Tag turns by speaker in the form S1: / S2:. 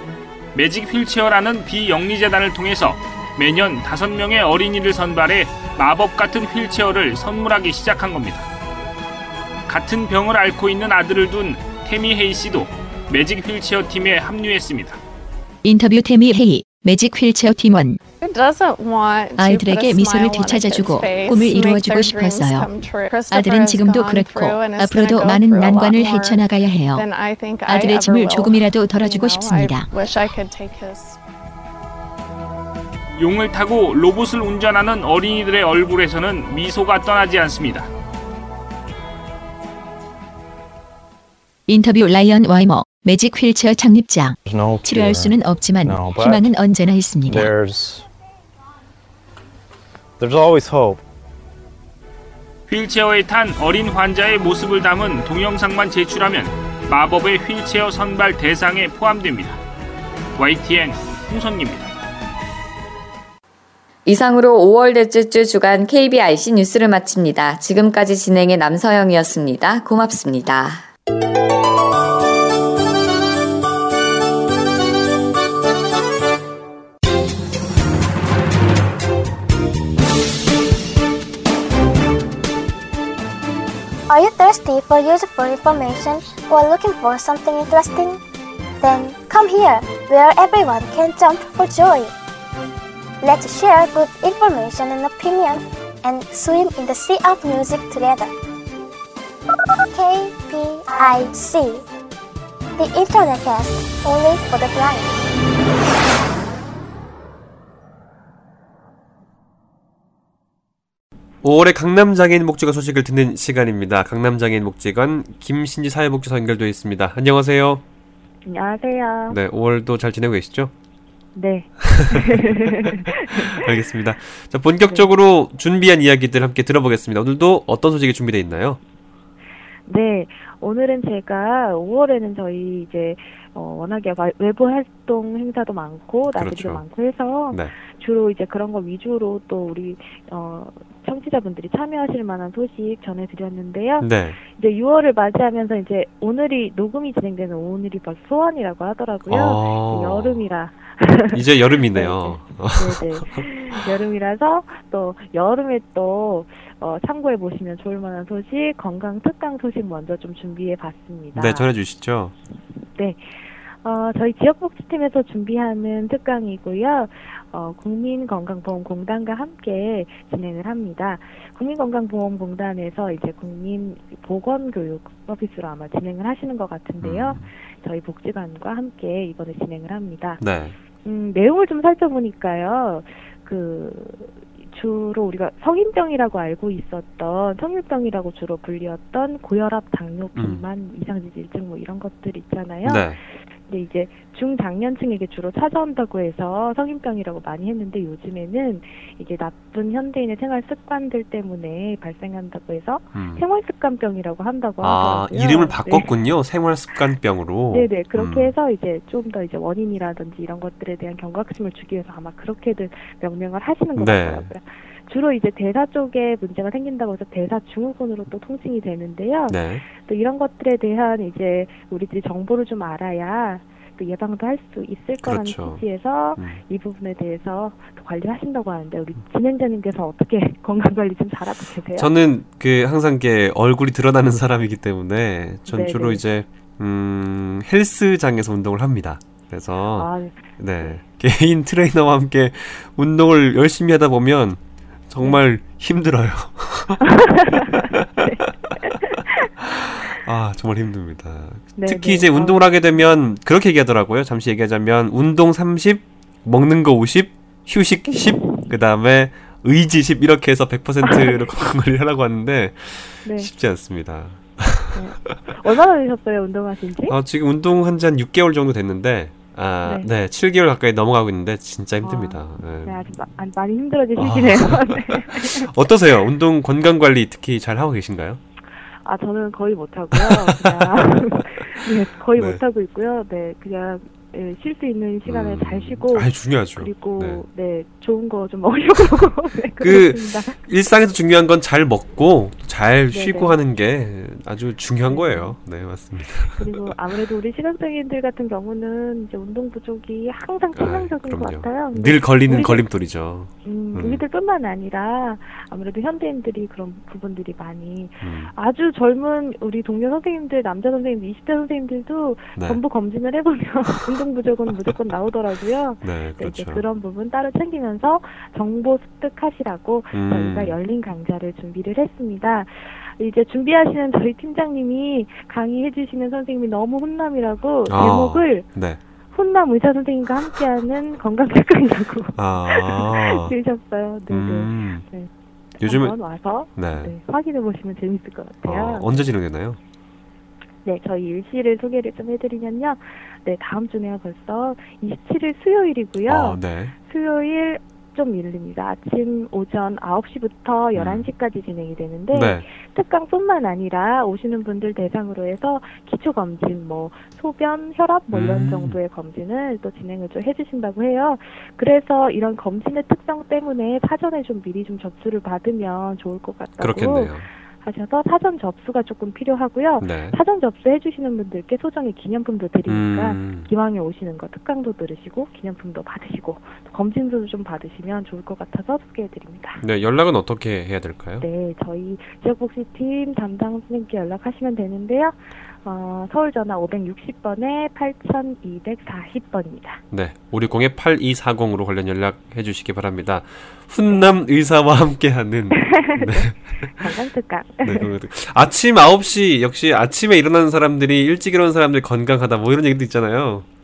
S1: 매직 휠체어라는 비영리재단을 통해서 매년 다섯 명의 어린이를 선발해 마법 같은 휠체어를 선물하기 시작한 겁니다. 같은 병을 앓고 있는 아들을 둔 태미 헤이 씨도 매직 휠체어 팀에 합류했습니다.
S2: 인터뷰 태미 헤이 매직 휠체어 팀원
S3: 아이들에게
S2: 아이들에게 미소를 되찾아주고 꿈을 이루어주고 싶었어요. 아들은 지금도 그렇고 앞으로도 많은 난관을 헤쳐나가야 해요. 아들의 짐을 조금이라도 덜어주고 싶습니다.
S1: 용을 타고 로봇을 운전하는 어린이들의 얼굴에서는 미소가 떠나지 않습니다.
S2: 인터뷰 라이언 와이머 매직 휠체어 창립자 치료할 수는 없지만 희망은 언제나 있습니다.
S4: There's there's always hope.
S1: 휠체어에 탄 어린 환자의 모습을 담은 동영상만 제출하면 마법의 휠체어 선발 대상에 포함됩니다. YTN 홍선기입니다.
S5: 이상으로 5월 넷째 주 주간 KBIC 뉴스를 마칩니다. 지금까지 진행의 남서영이었습니다. 고맙습니다.
S6: Thirsty for useful information or looking for something interesting? Then come here, where everyone can jump for joy. Let's share good information and opinion and swim in the sea of music together. KPIC The Internet Cast only for the blind.
S7: 오월의 강남 장애인 목적관 소식을 듣는 시간입니다. 강남 장애인 목적관 김신지 사회복지사 연결되어 있습니다. 안녕하세요.
S8: 안녕하세요.
S7: 네, 5월도 잘 지내고 계시죠?
S8: 네.
S7: 알겠습니다. 자, 본격적으로 준비한 이야기들 함께 들어보겠습니다. 오늘도 어떤 소식이 준비되어 있나요?
S8: 네. 오늘은 제가 5월에는 저희 이제 어, 워낙에 와- 외부 활동 행사도 많고 나들이도
S7: 그렇죠.
S8: 많고 해서
S7: 네.
S8: 주로 이제 그런 거 위주로 또 우리 어, 청취자분들이 참여하실 만한 소식 전해드렸는데요.
S7: 네.
S8: 이제 6월을 맞이하면서 이제 오늘이 녹음이 진행되는 오늘이 벌써 소원이라고 하더라고요.
S7: 아.
S8: 여름이라
S7: 이제 여름이네요.
S8: 네 네. 여름이라서 또 여름에 또 어, 참고해 보시면 좋을 만한 소식, 건강 특강 소식 먼저 좀 준비해 봤습니다.
S7: 네, 전해 주시죠.
S8: 네. 어, 저희 지역복지팀에서 준비하는 특강이고요. 어, 국민건강보험공단과 함께 진행을 합니다. 국민건강보험공단에서 이제 국민보건교육 서비스로 아마 진행을 하시는 것 같은데요. 저희 복지관과 함께 이번에 진행을 합니다.
S7: 네.
S8: 음, 내용을 좀 살펴보니까요. 그 주로 우리가 성인병이라고 알고 있었던 성인병이라고 주로 불리었던 고혈압, 당뇨, 비만, 이상지질증 뭐 이런 것들 있잖아요.
S7: 네.
S8: 근데 이제 중장년층에게 주로 찾아온다고 해서 성인병이라고 많이 했는데 요즘에는 이게 나쁜 현대인의 생활 습관들 때문에 발생한다고 해서
S7: 음.
S8: 생활 습관병이라고 한다고
S7: 아,
S8: 하더라고요.
S7: 이름을
S8: 네.
S7: 바꿨군요. 생활 습관병으로.
S8: 네 네 그렇게
S7: 음.
S8: 해서 이제 좀 더 이제 원인이라든지 이런 것들에 대한 경각심을 주기 위해서 아마 그렇게들 명명을 하시는 것
S7: 네.
S8: 같더라고요. 주로 이제 대사 쪽에 문제가 생긴다고 해서 대사 증후군으로 또 통칭이 되는데요.
S7: 네.
S8: 또 이런 것들에 대한 이제 우리들이 정보를 좀 알아야 또 예방도 할 수 있을 거라는
S7: 그렇죠.
S8: 취지에서
S7: 음.
S8: 이 부분에 대해서 또 관리하신다고 하는데 우리 진행자님께서 어떻게 건강 관리 좀 잘하고 계세요?
S7: 저는 그 항상 이렇게 얼굴이 드러나는 사람이기 때문에 전
S8: 네네.
S7: 주로 이제 음, 헬스장에서 운동을 합니다. 그래서
S8: 아,
S7: 네. 개인 트레이너와 함께 운동을 열심히 하다 보면 정말 힘들어요. 아, 정말 힘듭니다.
S8: 네,
S7: 특히
S8: 네.
S7: 이제 운동을 하게 되면 그렇게 얘기하더라고요. 잠시 얘기하자면 운동 30, 먹는 거 50, 휴식 10, 그다음에 의지 10 이렇게 해서 100%로 건강 관리를 하라고 하는데
S8: 네.
S7: 쉽지 않습니다.
S8: 얼마나 되셨어요 운동하신 지?
S7: 아, 지금 운동한 지 한 6개월 정도 됐는데 아,
S8: 네.
S7: 네. 7개월 가까이 넘어가고 있는데 진짜 힘듭니다.
S8: 네,
S7: 네.
S8: 아주 마- 많이 힘들어지시네요. 네.
S7: 어떠세요? 운동 건강 관리 특히 잘 하고 계신가요?
S8: 아 저는 거의 못 하고요. 그냥 네, 거의
S7: 네.
S8: 못하고 있고요. 네, 그냥 예, 쉴수 있는 시간에 음. 잘 쉬고
S7: 아 중요하죠.
S8: 그리고 네, 네 좋은 거 좀 먹으려고 네,
S7: 그 일상에서 중요한 건 잘 먹고 잘 네네. 쉬고 하는 게 아주 중요한 네. 거예요. 네 맞습니다.
S8: 그리고 아무래도 우리 시각장애인들 같은 경우는 이제 운동 부족이 항상 아, 치명적인 아, 것 같아요.
S7: 늘 걸리는 우리들, 걸림돌이죠.
S8: 음, 음. 우리들뿐만 아니라 아무래도 현대인들이 그런 부분들이 많이 음. 아주 젊은 우리 동료 선생님들 남자 선생님들 20대 선생님들도 네. 전부 검진을 해보면 운동 부족은 무조건 나오더라고요.
S7: 네, 그렇죠.
S8: 네, 그런 부분 따로 챙기면서 정보 습득하시라고 음. 저희가 열린 강좌를 준비를 했습니다. 이제 준비하시는 저희 팀장님이 강의해 주시는 선생님이 너무 혼남이라고 아, 제목을 네. 혼남 의사 선생님과 함께하는 건강 습관이라고 아. 쓰셨어요. 네, 네. 음. 네. 요즘에 와서 네. 네, 확인해 보시면 재밌을 것 같아요.
S7: 어, 언제 진행되나요?
S8: 네, 저희 일시를 소개를 좀 해드리면요. 네, 다음 주네요. 벌써 27일 수요일이고요. 아, 네. 수요일 좀 밀립니다. 아침 오전 9시부터 11시까지 음. 진행이 되는데 네. 특강뿐만 아니라 오시는 분들 대상으로 해서 기초 검진, 뭐 소변, 혈압 뭐 이런 음. 정도의 검진을 또 진행을 좀 해주신다고 해요. 그래서 이런 검진의 특성 때문에 사전에 좀 미리 좀 접수를 받으면 좋을 것 같다고.
S7: 그렇겠네요.
S8: 하셔서 사전 접수가 조금 필요하고요. 네. 사전 접수해 주시는 분들께 소정의 기념품도 드리니까 음. 기왕에 오시는 거 특강도 들으시고 기념품도 받으시고 검진도 좀 받으시면 좋을 것 같아서 소개해 드립니다.
S7: 네, 연락은 어떻게 해야 될까요?
S8: 네, 저희 지역복지팀 담당 선생님께 연락하시면 되는데요. 어, 서울 전화 560번에 8240번입니다.
S7: 네, 560-8240으로 관련 연락해 주시기 바랍니다. 훈남 의사와 함께하는 네.
S8: 건강특강.
S7: 네, 아침 9시 역시 아침에 일어나는 사람들이 일찍 일어나는 사람들이 건강하다 뭐 이런 얘기도 있잖아요.